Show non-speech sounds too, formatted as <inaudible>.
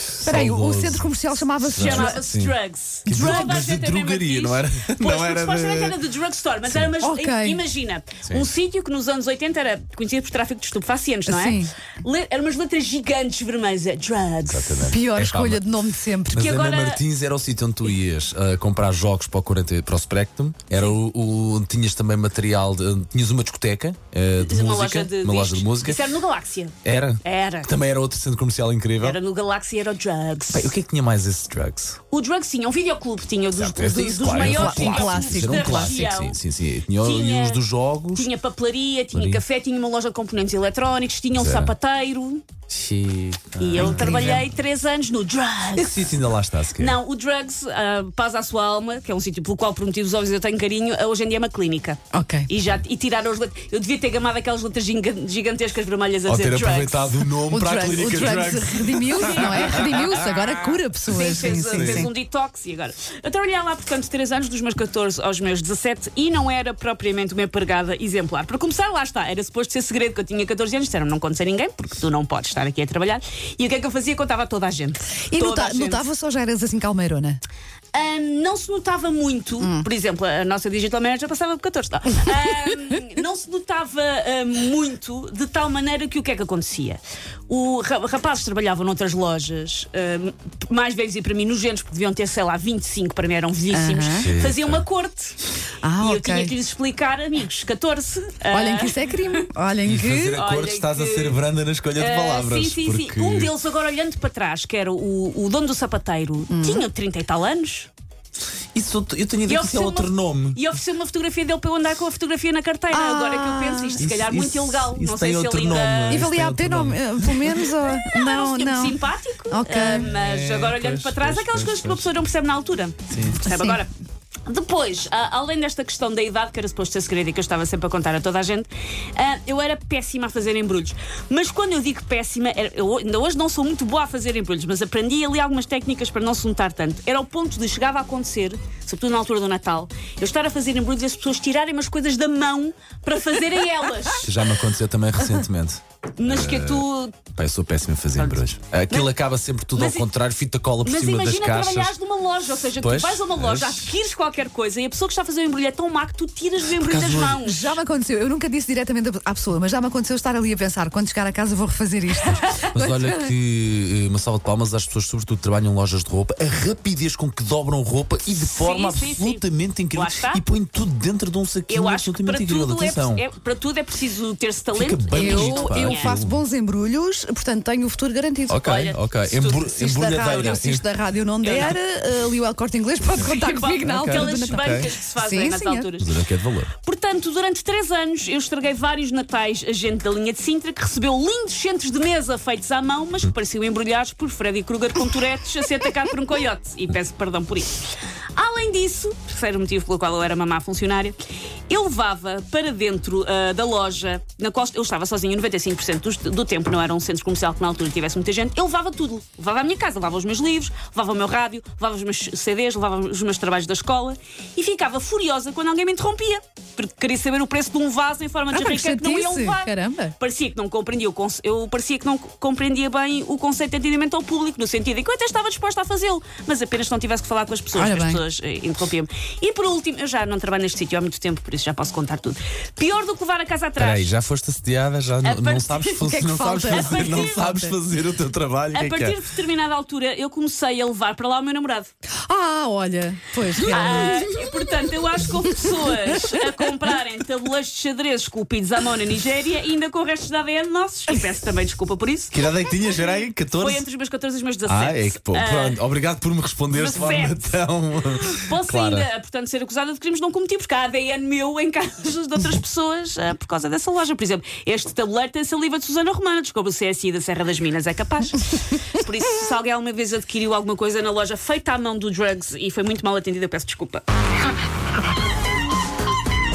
Espera aí, o Saudoso. centro comercial chamava-se. Sim. Chamava-se Sim. Drugs. Que Drugs drogas de até tem drogaria, mesmo não era- isso. Pois, não porque era de- supostamente era de drugstore, mas era uma. Ok. Imagina, Sim. um sítio que nos anos 80 era conhecido por tráfico de estupefacientes, não é? Sim. Le- eram umas letras gigantes vermelhas. é Drugs. Pior É, escolha calma. de nome de sempre. Mas Que é a agora- Ana Martins era o sítio onde tu ias ah, comprar jogos para o, 40, para o Spectrum, era o, o- onde tinhas também material, de, onde tinhas uma discoteca ah, de uma música, loja de uma loja de discos. música. Isso era no Galáxia. Era? Era. Que também era outro centro comercial incrível. Era no Galáxia, era o Drugs. Bem, o que é que tinha mais esse drugs? O Drugs tinha um videoclube, tinha dos, Certo, dos, esse- dos isso, claro, era maiores um videoclubes clássico, Era da um clássico, região. sim, sim, sim. Tinha, Tinha- e os dos jogos. Tinha papelaria, tinha Papelaria. café, tinha uma loja de componentes eletrónicos, tinha um Zero. sapateiro. Ah, Xiii. E eu incrível. trabalhei três anos no Drugs. Esse sítio Ah, ainda lá está, sequer. Não, o Drugs, ah, Paz à Sua Alma, que é um sítio pelo qual, por motivos óbvios, eu tenho carinho, ah, hoje em dia é uma clínica. Ok. E, já, e tiraram as letras. Eu devia ter gamado aquelas letras giga- gigantescas vermelhas a Ou dizer ter Drugs. aproveitado o nome Um O para a drugs, o clínica drugs drugs. <laughs> redimiu-se, não é? Redimiu-se, agora cura Sim, pessoas. fez, fez um detox e agora. Eu trabalhei lá, portanto, três anos, dos meus 14 aos meus 17, e não era propriamente uma empregada exemplar. Para começar, lá está, era suposto ser segredo que eu tinha 14 anos, disseram não conta a ninguém, porque tu não podes estar aqui a trabalhar. E o que é que eu fazia? Contava a toda a gente. E Toda nota- a gente. notava-se ou já eras assim calmeirona? Ah, não se notava muito, Hum. por exemplo, a nossa digital manager passava por 14. Não, <laughs> Ah, não se notava ah, muito, de tal maneira que o que é que acontecia? O ra- rapazes trabalhavam noutras lojas, ah, mais velhos e para mim, nojentos, porque deviam ter, sei lá, 25, para mim eram velhíssimos, Sim, faziam sim. uma corte. Ah, e eu ok. tinha que lhes explicar, amigos, 14. ah, Olhem que isso é crime. Olhem E que. fazer a Olha cor estás a que- ser branda na escolha de Ah, palavras. sim, sim, porque... sim. Um deles, agora olhando para trás, que era o, o dono do sapateiro, Hum. tinha 30 e tal anos. Isso, eu tenho a E ideia que isso é ofereceu outro uma- nome. E ofereceu uma fotografia dele para eu andar com a fotografia na carteira. Ah, Agora que eu penso isto, se isso- calhar muito isso- ilegal. isso não sei tem se ele outro ainda. nome. E Isto valia Ah, tem a pena, outro nome. eh, pelo menos? Ou... <laughs> Era um Não, tipo não. simpático, Ok. ah, mas É, agora olhando pois, para trás, pois, aquelas pois, coisas que uma pois. pessoa não percebe na altura. Sim. Percebe Sim. agora? Depois, ah, além desta questão da idade, que era suposto ser segredo e que eu estava sempre a contar a toda a gente, ah, eu era péssima a fazer embrulhos. Mas quando eu digo péssima, era- eu ainda hoje não sou muito boa a fazer embrulhos, mas aprendi ali algumas técnicas para não se notar tanto. Era o ponto de chegava a acontecer, sobretudo na altura do Natal, eu estar a fazer embrulhos e as pessoas tirarem umas coisas da mão para fazerem <laughs> elas. Que já me aconteceu também recentemente. mas que tu. Pá, eu sou péssimo a fazer embrulhos. Aquilo acaba sempre tudo mas ao i- contrário, fita cola por Mas cima das imagina caixas. trabalhares numa loja, ou seja, tu Pois, vais a uma loja, pois. adquires qualquer coisa e a pessoa que está a fazer o embrulho é tão má que tu tiras o embrulho das acaso, mãos. Já me aconteceu, eu nunca disse diretamente à pessoa, mas já me aconteceu estar ali a pensar: quando chegar a casa vou refazer <laughs> isto. Mas olha que eh, uma salva de palmas às pessoas, sobretudo que trabalham em lojas de roupa, a rapidez com que dobram roupa e de forma sim, sim. absolutamente incrível. Lá está. E põem tudo dentro de um saquinho Eu acho que para absolutamente incrível. tudo, é, Atenção. é- para tudo é preciso ter-se Fica talento. é? bem e bonito, Eu, pá. eu Aquilo. faço bons embrulhos, portanto tenho o futuro garantido. Ok, é- Olha, ok. se tu- Embru- Se isto, da Embrulhadeira. rádio, se isto da rádio não der, eh, ali o El Corte Inglês pode <laughs> contar Igual comigo na altura Aquelas do Natal. bancas que se fazem Sim, nas senhor. alturas. Mas olha que é de valor. Tá. Portanto, durante três anos eu estraguei vários natais a gente da linha de Sintra que recebeu lindos centros de mesa feitos à mão, mas que pareciam embrulhados por Freddy Krueger com turetes a ser atacado por um coiote. E peço perdão por isso. Além disso, terceiro motivo pelo qual eu era uma má funcionária, Eu levava para dentro ah, da loja, na qual eu estava sozinha 95% dos- do, tempo, não era um centro comercial que na altura tivesse muita gente, eu levava tudo. Levava a minha casa, levava os meus livros, levava o meu rádio, levava os meus CDs, levava os meus trabalhos da escola e ficava furiosa quando alguém me interrompia, porque queria saber o preço de um vaso em forma de Ah, pá, que jarrica que não ia chatice. levar. Caramba. Parecia que não compreendia o conce- eu parecia que não co- compreendia bem o conceito de atendimento ao público, no sentido em que eu até estava disposta a fazê-lo, mas apenas não tivesse que falar com as pessoas, Ora que as bem. pessoas eh, interrompiam-me. E por último, eu já não trabalho neste sítio há muito tempo, por isso já posso contar tudo. Pior do que levar a casa atrás. Peraí, já foste assediada, já não, não partir- sabes, O que é fazer, que não sabes falta? A fazer, não partir- sabes falta. fazer o teu trabalho. o A que é que partir de é? determinada altura, eu comecei a levar para lá o meu namorado. Ah, olha, pois, realmente. Ah, e, portanto, eu acho que houve pessoas a comprarem tabuleiros de xadrez esculpidos à mão na Nigéria, ainda com restos de ADN nossos. E peço também desculpa por isso. Que idade é que tinhas? Era aí? 14? Foi entre os meus 14 e os meus 17. Ah, é que pô, Ah, pronto, obrigado por me responder de forma 17. tão. Posso clara. ainda, portanto, ser acusada de crimes não cometidos, porque há ADN meu em casas de outras pessoas ah, por causa dessa loja. Por exemplo, este tabuleiro tem saliva de Susana Romana, descobre o CSI da Serra das Minas, é capaz. Por isso, se alguém alguma vez adquiriu alguma coisa na loja feita à mão do Drugs e foi muito mal atendida, eu peço desculpa.